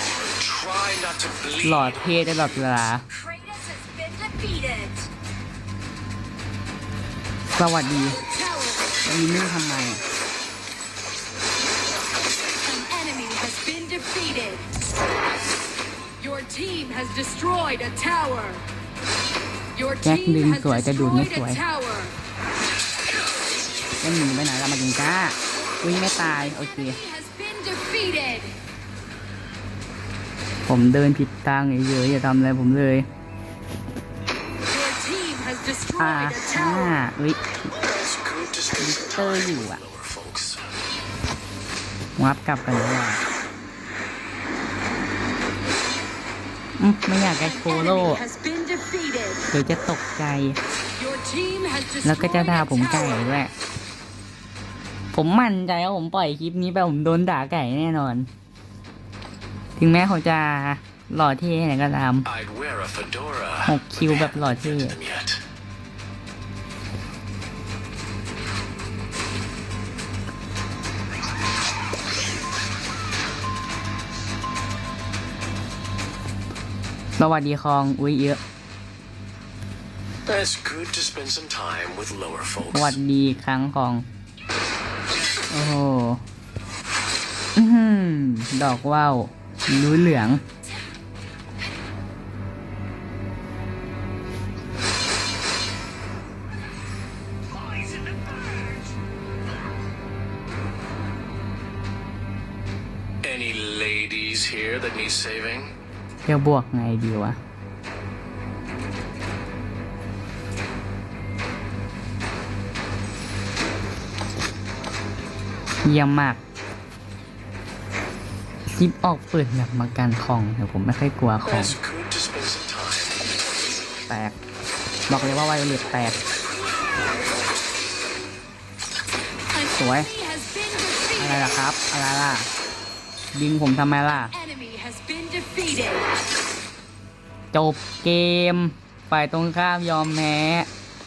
Try not to bleed. หล่อเท่ได้ตลอดเวลา Kratos has been defeated. สวัสดี Tower. ยีนี่ทำไม An enemy has been defeated. Your team has destroyed a tower. Your แจ็ค team ดึง has สวยแต่ดูดไม่ destroyed สวย a tower. จะหนีไปไหนละมาจิงก้าอุ้ยไม่ตายโอเค He has been defeated. ผมเดินผิดทางเฉยๆอย่าทำอะไรผมเลย Your team has อ่า destroyed a อ่า tower. อุ้ย It's good to spend some Tơ time dữ with ạ. lower folks. วับกลับกันเลยว่ะอืมไม่อยากแกโค An โล่ enemy has been defeated. เดี๋ยวจะตกใจ Your team has แล้วก็ destroyed จะด่า a ผมไก่ tower. ด้วย ผมมั่นใจว่าผมปล่อยคลิปนี้ไปผมโดนด่าไก่แน่นอน ถึงแม้เขาจะหล่อเท่ไหนก็ตาม I'd wear a fedora. Hộp but chiêu they bẹp haven't lò invented chê. them yet. สวัสดีคอง อุ้ยเยอะ It's good to spend some time with lower ส folks. วัสดีครั้งของ โอ้โหอื้อหือดอกว่าวรู้เหลือง Any ladies here that need saving? จะบวกไงดีวะ เยี่ยมมากคลิปออกเปิดแบบมาการคองแต่ผมไม่ค่อยกลัวคอง It's good to spend some time. แตกบอกเลยว่าไวโอเลตแตก An Ủa? enemy has been อะไร defeated. ล่ะครับ อะไรล่ะดึงผมทำไมล่ะ Enemy has been defeated. จบเกม ฝ่ายตรงข้ามยอมแพ้